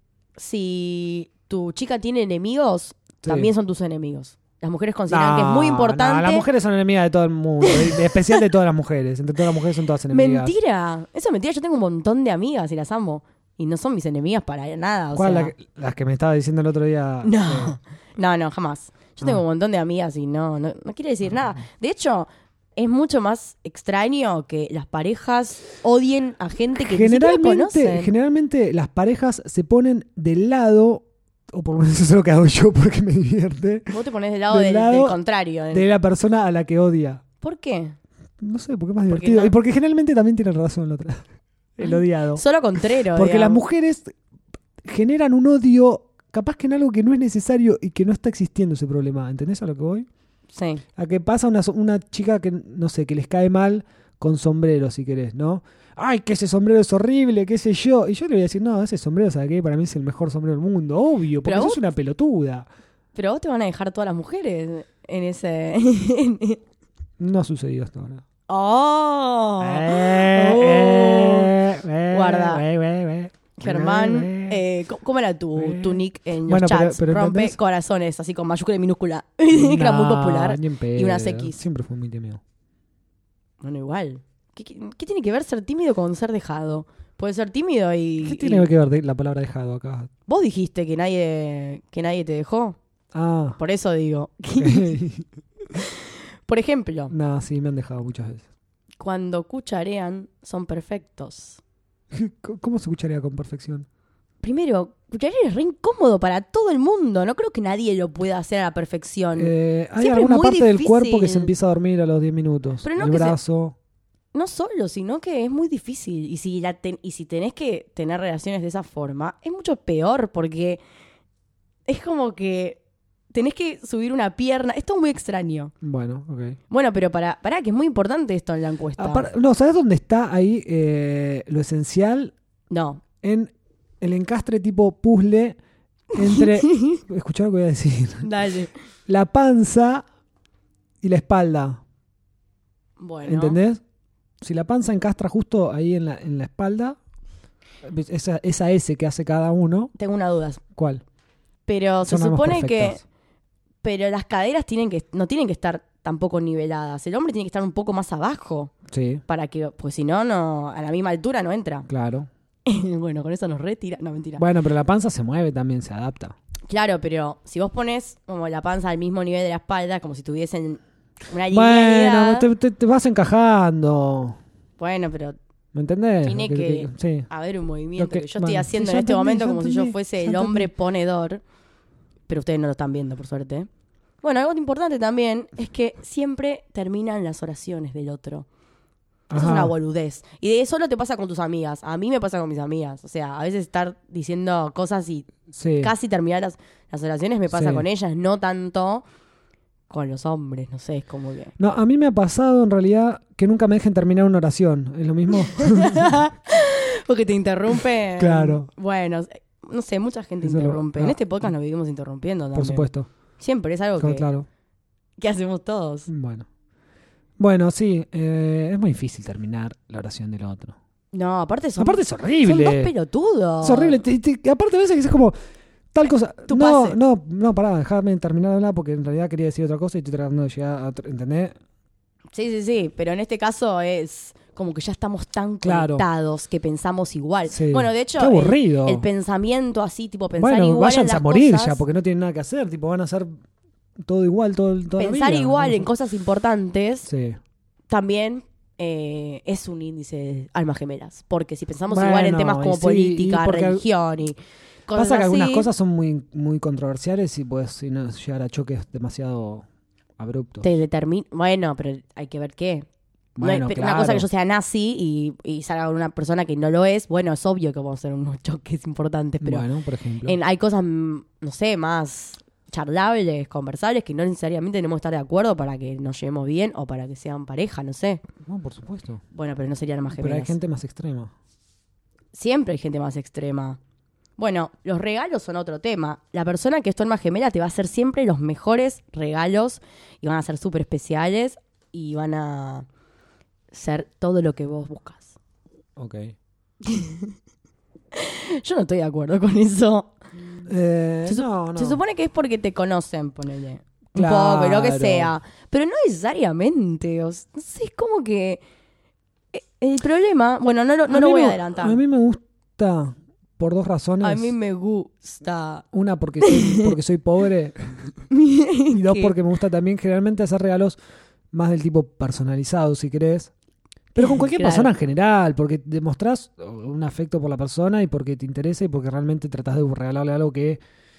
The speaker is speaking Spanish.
si tu chica tiene enemigos, también son tus enemigos. Las mujeres consideran que es muy No, no, importante. las mujeres son enemigas de todo el mundo, y en especial de todas las mujeres. Entre todas las mujeres son todas enemigas. Mentira, eso es mentira. Yo tengo un montón de amigas y las amo. Y no son mis enemigas para nada. O ¿Cuál? sea, La que- las que me estaba diciendo el otro día. No, no, no, jamás. Yo tengo Ah. un montón de amigas y no, no, no quiere decir nada. De hecho, es mucho más extraño que las parejas odien a gente que ni siquiera generalmente, conocen. generalmente las parejas se ponen del lado, o por lo menos eso es lo que hago yo porque me divierte, Vos te pones del lado del del, lado del contrario. del- de la persona a la que odia. ¿Por qué? No sé, porque es más Porque divertido. no. Y porque generalmente también tienen razón la otra. El odiado. Solo contrero. Porque las digamos. mujeres generan un odio capaz que en algo que no es necesario y que no está existiendo ese problema. ¿Entendés a lo que voy? Sí. A que pasa una, so- una chica que, no sé, que les cae mal con sombrero, si querés, ¿no? Ay, que ese sombrero es horrible, qué sé yo. Y yo le voy a decir, no, ese sombrero, ¿sabes qué? Para mí es el mejor sombrero del mundo, obvio, porque Pero eso vos- es una pelotuda. Pero vos te van a dejar todas las mujeres en ese. en- No ha sucedido hasta ahora. ¡Oh! Eh, Oh. eh, eh, Guarda. eh, eh, eh. Germán, Eh, eh. eh, co- ¿cómo era tu, Eh. tu nick en los Bueno, pero- chats? pero Rompe ¿entendés? corazones, así con mayúscula y minúscula. que era muy No, popular. ni en y unas pedo. X. Siempre fue muy temido. Bueno, igual. ¿Qué, qué, qué tiene que ver ser tímido con ser dejado? Puede ser tímido y. ¿Qué y- tiene que ver de- la palabra dejado acá? Vos dijiste que nadie, que nadie te dejó. Ah. Por eso digo. ok. Por ejemplo, no, sí, me han dejado muchas veces. cuando cucharean, son perfectos. C- ¿Cómo se escucharía con perfección? Primero, cucharear es re incómodo para todo el mundo. No creo que nadie lo pueda hacer a la perfección. Eh, hay Siempre alguna es muy parte del difícil. cuerpo que se empieza a dormir a los 10 minutos. Pero no el que se- brazo. No solo, sino que es muy difícil. Y si, la ten- y si tenés que tener relaciones de esa forma, es mucho peor porque es como que tenés que subir una pierna. Esto es muy extraño. Bueno, ok. Bueno, pero para, para que es muy importante esto en la encuesta. Apar- no, ¿sabes dónde está ahí eh, lo esencial? no. En el encastre tipo puzzle entre. Escuchá lo que voy a decir. Dale. La panza y la espalda. Bueno. ¿Entendés? Si la panza encastra justo ahí en la, en la espalda, esa, esa S que hace cada uno, Tengo una duda. ¿cuál? Pero se Son armas supone que. perfectas. Pero las caderas tienen que, no tienen que estar tampoco niveladas. El hombre tiene que estar un poco más abajo Sí, para que, pues si no, no, a la misma altura no entra. claro. bueno, con eso nos retira. No, mentira. Bueno, pero la panza se mueve también, se adapta. Claro, pero si vos pones como la panza al mismo nivel de la espalda, como si tuviesen una linealidad. Bueno, te, te- te vas encajando. Bueno, pero ¿Me entendés? Tiene Lo que- Sí. a ver un movimiento Lo que- que, yo estoy bueno, sí, haciendo en ya este entendí, momento ya como si entendí, yo fuese ya el hombre entendí. ponedor, pero ustedes no lo están viendo, por suerte. Bueno, algo importante también es que siempre terminan las oraciones del otro. Eso es Ajá. una boludez. Y de eso no te pasa con tus amigas. A mí me pasa con mis amigas. O sea, a veces estar diciendo cosas y Sí. casi terminar las, las oraciones me pasa Sí. con ellas, no tanto con los hombres. No sé, es como que. No, a mí me ha pasado en realidad que nunca me dejen terminar una oración. ¿Es lo mismo? Porque te interrumpe. Claro. Bueno, eh, no sé, mucha gente Eso lo- interrumpe. En ah. este podcast nos vivimos interrumpiendo también. Por supuesto. Siempre es algo que, Claro. que hacemos todos. Bueno. Bueno, sí, eh, es muy difícil terminar la oración del otro. No, aparte son, aparte es son dos horrible. pelotudos. Es horrible. Te- te- aparte a veces es como tal cosa. Tu no, pase. no, no, pará, dejadme terminar de hablar porque en realidad quería decir otra cosa y estoy tratando de llegar a otro- ¿entendés? Sí, sí, sí. Pero en este caso es como que ya estamos tan Claro. conectados que pensamos igual. Sí. Bueno, de hecho, Qué el, aburrido. el pensamiento así, tipo pensar bueno, igual. en váyanse las a morir cosas, ya porque no tienen nada que hacer, tipo van a hacer todo igual, todo el Pensar igual en cosas importantes Sí. también eh, es un índice de almas gemelas. Porque si pensamos Bueno, igual en temas como y sí, política, y porque- religión y cosas Pasa que algunas así, cosas son muy, muy controversiales y puedes si no, llegar a choques demasiado abruptos. te determina. Bueno, pero hay que ver qué. No es- Bueno, pero claro. Una cosa que yo sea nazi y, y salga con una persona que no lo es, bueno, es obvio que vamos a hacer unos choques importantes, pero Bueno, por ejemplo. en- hay cosas, mm, no sé, más charlables, conversables, que no necesariamente tenemos que estar de acuerdo para que nos llevemos bien o para que sean pareja, no sé. Bueno, por supuesto. Bueno, pero no serían más Pero hay gemelas. gente más extrema. Siempre hay gente más extrema. Bueno, los regalos son otro tema. La persona que es tu alma gemela te va a hacer siempre los mejores regalos y van a ser súper especiales y van a ser todo lo que vos buscas. Ok. Yo no estoy de acuerdo con eso. Eh, Se, su- no, no. se supone que es porque te conocen, ponele. Claro. Un poco, lo que sea. Pero no necesariamente. O sea, no sé, es como que. eh, El problema. Bueno, no lo, no A lo mí voy a me- adelantar. A mí me gusta por dos razones. a mí me gusta. Una, porque soy, porque soy pobre. y dos, porque me gusta también generalmente hacer regalos más del tipo personalizado, si querés. Pero con cualquier Claro. persona en general, porque demostrás un afecto por la persona y porque te interesa y porque realmente tratás de regalarle algo que